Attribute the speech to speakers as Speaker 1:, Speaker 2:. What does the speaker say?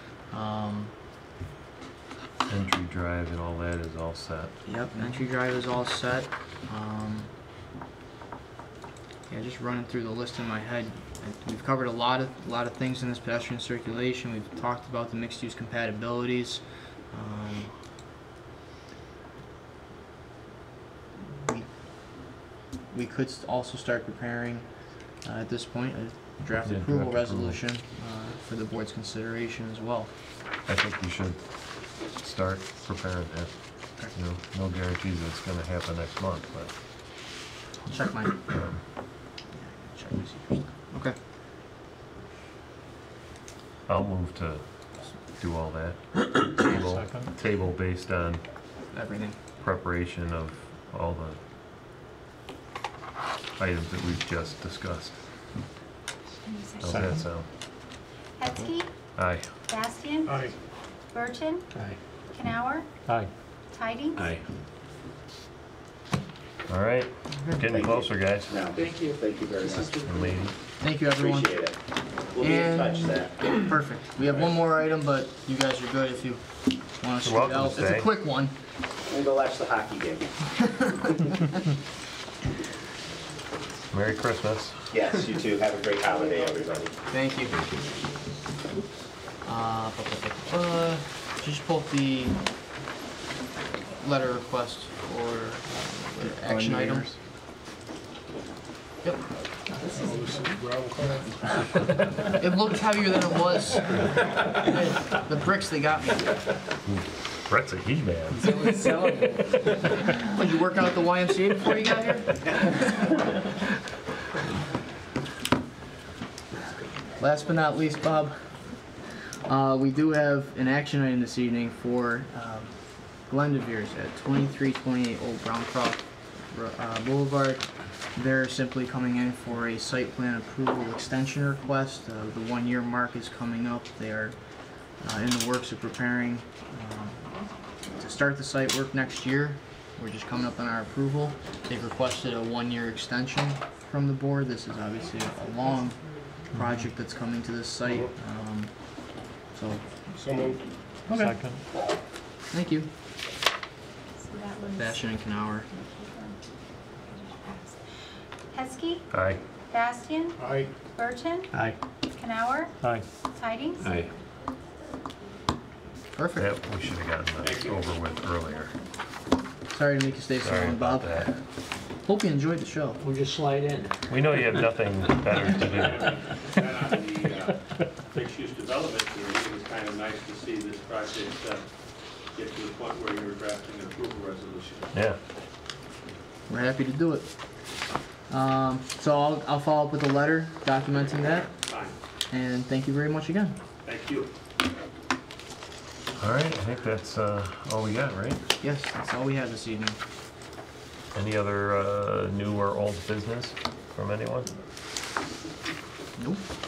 Speaker 1: Um,
Speaker 2: Entry drive and all that is all set.
Speaker 1: Yep, entry drive is all set. Um, yeah, just running through the list in my head. I- We've covered a lot of a lot of things in this pedestrian circulation. We've talked about the mixed-use compatibilities. Um, Um, we, we could s- also start preparing uh, at this point a draft
Speaker 2: Yeah,
Speaker 1: approval
Speaker 2: draft approval.
Speaker 1: resolution Uh, for the board's consideration as well.
Speaker 2: I think we should start preparing that. You know, no guarantees that it's gonna happen next month, but,
Speaker 1: I'll check my
Speaker 2: um,
Speaker 1: check my secret. Okay.
Speaker 2: I'll move to do all that. Table,
Speaker 3: Second.
Speaker 2: table based on
Speaker 1: Everything.
Speaker 2: preparation of all the items that we've just discussed. How's that
Speaker 3: Second.
Speaker 2: sound?
Speaker 4: Hetzke,
Speaker 2: Aye.
Speaker 4: Bastian,
Speaker 3: Aye.
Speaker 4: Burton,
Speaker 3: Aye.
Speaker 4: Canower,
Speaker 3: Aye.
Speaker 4: Tidings.
Speaker 5: Aye.
Speaker 2: All right, getting closer, guys
Speaker 5: No, thank you. Thank you very much.
Speaker 2: and ladies.
Speaker 1: Thank you, everyone.
Speaker 5: Appreciate it. We'll be in touch then.
Speaker 1: Perfect. We have one more item, but you guys are good if you want to
Speaker 2: You're
Speaker 1: scoot
Speaker 2: welcome to
Speaker 1: out. It's a
Speaker 2: stay.
Speaker 1: quick one.
Speaker 5: We'll go watch the hockey game.
Speaker 2: Merry Christmas.
Speaker 5: Yes, you too. Have a great holiday, everybody.
Speaker 1: Thank you. Uh, bu- bu- bu- uh, Just pull up the letter request or uh, action items. Yep.
Speaker 3: Oh, this is gravel car.
Speaker 1: It looked heavier than it was. The- The bricks they got me.
Speaker 2: Brett's a he-man.
Speaker 1: Did you work out at the YMCA before you got here? Last but not least, Bob, uh, we do have an action item this evening for um, Glendevere's at 2328 Old Browncroft uh, Boulevard. They're simply coming in for a site plan approval extension request. Uh, the one-year mark is coming up. They are uh, in the works of preparing um, to start the site work next year. We're just coming up on our approval. They've requested a one-year extension from the board. This is obviously a long project that's coming to this site. Um, So,
Speaker 3: So moved. Second.
Speaker 1: thank you,
Speaker 4: So that was-
Speaker 1: Bastion and Canower.
Speaker 4: Hetzke,
Speaker 2: Aye.
Speaker 4: Bastian,
Speaker 3: Aye.
Speaker 4: Burton,
Speaker 3: Aye.
Speaker 4: Canower,
Speaker 3: Aye.
Speaker 4: Tidings.
Speaker 5: Aye.
Speaker 1: Perfect.
Speaker 2: That we should have gotten that over with earlier.
Speaker 1: Sorry to make you stay so
Speaker 2: Sorry
Speaker 1: long,
Speaker 2: about
Speaker 1: Bob.
Speaker 2: that.
Speaker 1: Hope you enjoyed the show.
Speaker 6: We'll just slide in.
Speaker 2: We know you have nothing better to
Speaker 7: And on the uh, mixed-use development, committee, it was kind of nice to see this project uh, get to the point where you were drafting an approval resolution.
Speaker 2: do. Yeah.
Speaker 1: We're happy to do it. Um, So I'll, I'll follow up with a letter documenting that,
Speaker 7: Fine,
Speaker 1: and thank you very much again.
Speaker 7: thank you.
Speaker 2: All right, I think that's uh, all we got, right?
Speaker 1: Yes, that's all we have this evening.
Speaker 2: Any other uh, new or old business from anyone?
Speaker 1: Nope.